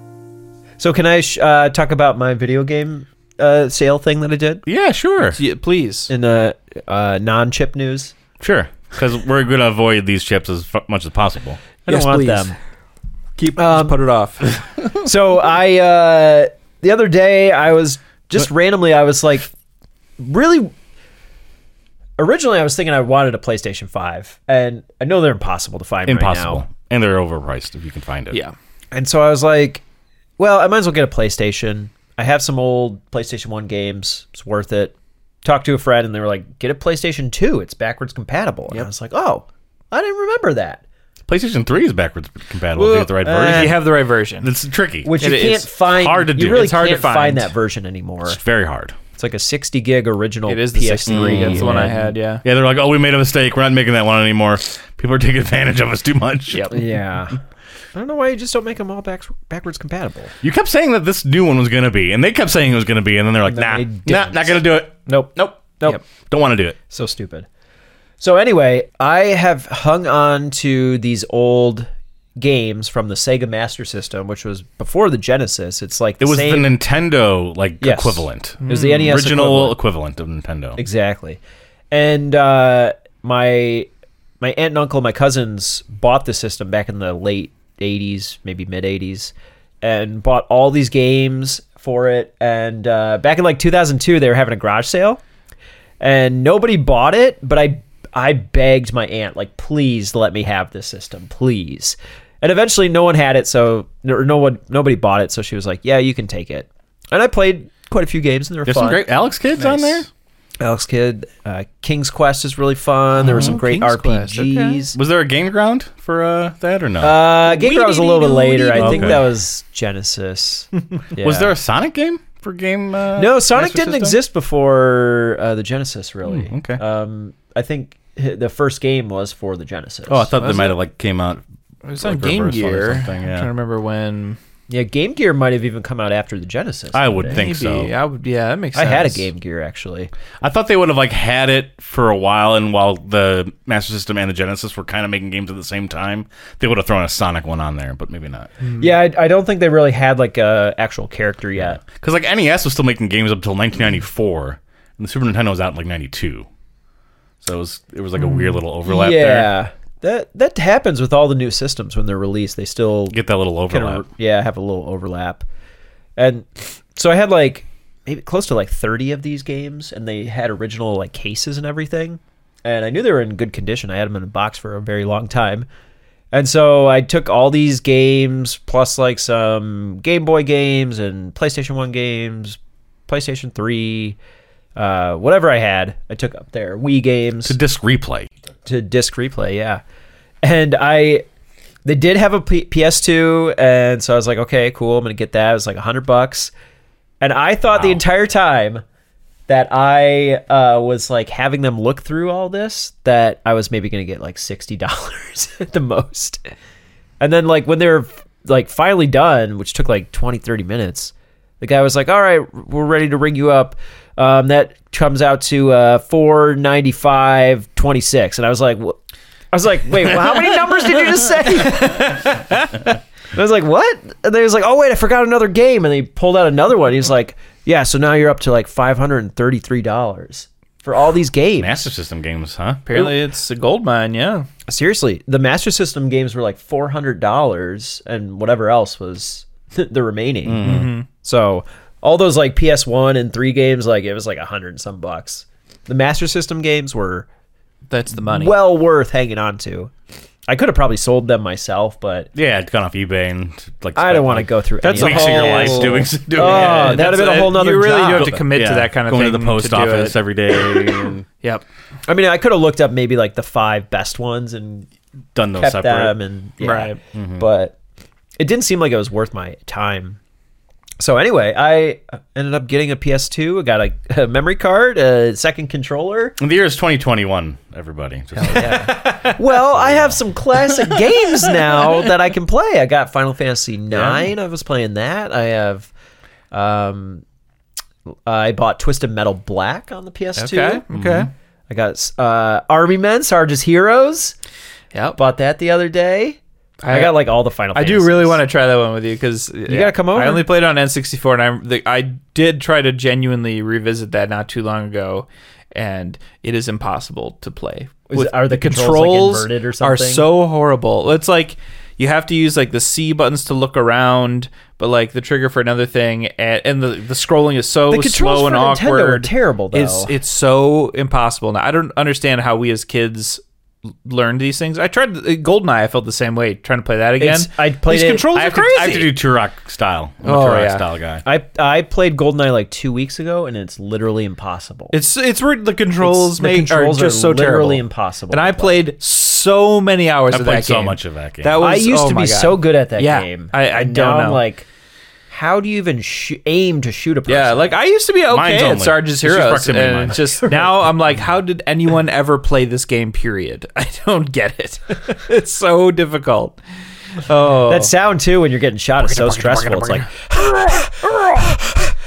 So can I sh- uh, talk about my video game uh, sale thing that I did Yeah, sure. Yeah, please. in the uh, non-chip news? Sure. Because we're going to avoid these chips as fu- much as possible. I don't Yes, want please. them. Keep Um, just put it off. so I uh, the other day I was just randomly I was like really originally I was thinking I wanted a PlayStation 5 and I know they're impossible to find Impossible. right now. And they're overpriced if you can find it. yeah. And so I was like well I might as well get a PlayStation. I have some old PlayStation 1 games. It's worth it. Talked to a friend and they were like get a PlayStation 2. It's backwards compatible. And I was like, "Oh, I didn't remember that." PlayStation 3 is backwards compatible if you get the right If you version. have the right version. It's tricky. uh, Which It you is can't find hard to you do. really It's hard to can't find. that version anymore. It's very hard. It's like a 60 gig original it is the PS3. 63. That's the one I and- had. Yeah. Yeah, they're like, oh, we made a mistake. We're not making that one anymore. People are taking advantage of us too much. Yep. Yeah. I don't know why you just don't make them all back, backwards compatible. You kept saying that this new one was going to be, and they kept saying it was going to be, and then they're like, And then nah, they nah, didn't. not going to do it. Nope. Nope. Nope. Yep. Don't want to do it. So stupid. So anyway, I have hung on to these old games from the Sega Master System, which was before the Genesis. It's like the It was same. the Nintendo like Yes. equivalent. Mm-hmm. It was the NES original equivalent. equivalent. of Nintendo. Exactly. And uh, my my aunt and uncle, and my cousins bought the system back in the late '80s, maybe mid '80s, and bought all these games for it. And uh, back in like 2002, they were having a garage sale, and nobody bought it. But I I begged my aunt, like, please let me have this system, please. And eventually, no one had it, so or no one nobody bought it. So she was like, "Yeah, you can take it." And I played quite a few games, and they were There's fun. some great Alex kids on there. Alex Kidd. Uh, King's Quest is really fun. There were some great King's Quest, okay. RPGs. Was there a game ground for uh, that or no? Uh, Game Grumps was a little bit later. I think Okay. that was Genesis. Was Yeah. there a Sonic game for game? Uh, No, Sonic Master didn't System? exist before uh, the Genesis, really. Hmm, okay. Um, I think hi- the first game was for the Genesis. Oh, I thought they might have like came out. It was on Like Game reversal or Gear. I'm something, trying yeah. to remember when. yeah. Game Gear might have even come out after the Genesis. I would wouldn't it? think so. I would, yeah, that makes I sense. had a Game Gear actually. I thought they would have like had it for a while, and while the Master System and the Genesis were kind of making games at the same time, they would have thrown a Sonic one on there, but maybe not. Hmm. Yeah, I, I don't think they really had like a actual character yet. Because like NES was still making games up until 1994, and the Super Nintendo was out in like 92. So it was it was like a Hmm. weird little overlap there. yeah, that that happens with all the new systems when they're released. They still Get that little kinda- overlap. yeah, have a little overlap. And so I had like maybe close to like 30 of these games, and they had original like cases and everything. And I knew they were in good condition. I had them in a box for a very long time. And so I took all these games, plus like some Game Boy games and PlayStation 1 games, PlayStation 3, uh, whatever I had, I took up there. Wii games To disc replay. to disc replay, yeah. And I, they did have a P- PS2, and so I was like, okay, cool, I'm gonna get that. It was like a hundred bucks, and I thought the Wow. entire time that I uh, was like having them look through all this that I was maybe gonna get like sixty dollars at the most, and then like when they were like finally done, which took like 20, 30 minutes, the guy was like, "All right, we're ready to ring you up." Um, that comes out to uh, four ninety five twenty six, and I was like, "What?" I was like, "Wait, well, how many numbers did you just say?" And I was like, "What?" And they was like, "Oh wait, I forgot another game," and they pulled out another one. He's like, "Yeah, so now you're up to like five hundred and thirty three dollars for all these games." Master System games, huh? Apparently, it's a gold mine. Yeah. Seriously, the Master System games were like four hundred dollars, and whatever else was the remaining. Mm-hmm. So all those like PS One and three games, like it was like a hundred and some bucks. The Master System games were That's the money. well worth hanging on to. I could have probably sold them myself, but Yeah, it's gone off eBay and like. I don't spent, want to like, go through. That's any of a weeks of your whole- life doing doing Oh, it. that'd have been a that's- whole nother You really job. do have to commit Yeah, to that kind of going thing. to the post do office it. every day and Yep. that. I mean, I could have looked up maybe like the five best ones and done those kept separate. Mm-hmm. them, and yeah. Right. But it didn't seem like it was worth my time. so anyway, I ended up getting a PS2. I got a, a memory card, a second controller. And the year is 2021, everybody. Just like- Well, I have some classic games now that I can play. I got Final Fantasy Nine. I was playing that. I have, um, I bought Twisted Metal Black on the PS2. Okay. Mm-hmm. Okay. I got uh, Army Men, Sarge's Heroes. Yep. Bought that the other day. I, I- got like all the Final. I do really want to try that one with you because you gotta come over. I only played it on N64, and I the, I did try to genuinely revisit that not too long ago, and it is impossible to play. Is- are the controls, like, inverted or are something? so horrible. It's like you have to use like the C buttons to look around, but like the trigger for another thing, and, and the the scrolling is so The controls slow and for Nintendo are awkward. terrible, though. It's it's so impossible. Now I don't understand how we as kids l- learned these things. I tried uh, Goldeneye. I felt the same way trying to play that again. It's- I played these it- controls I, are have to, crazy. I have to do Turok style. I'm Oh, a Turok yeah. style guy. I I played Goldeneye like two weeks ago, and it's literally impossible. It's it's weird. The controls It's- the make controls are just are so literally terrible. impossible And to I played so many hours I of played that game. so much of that game. That was I used oh to my be God. so good at that Yeah, game. I- I And don't now I'm know. like, how do you even sh- aim to shoot a person? Yeah, like I used to be Mine's okay at only. Sarge's It's just Heroes, proximity and mine. it's just now I'm like, how did anyone ever play this game? Period. I don't get it. it's so difficult. Oh, that sound too when you're getting shot is so stressful. It's like,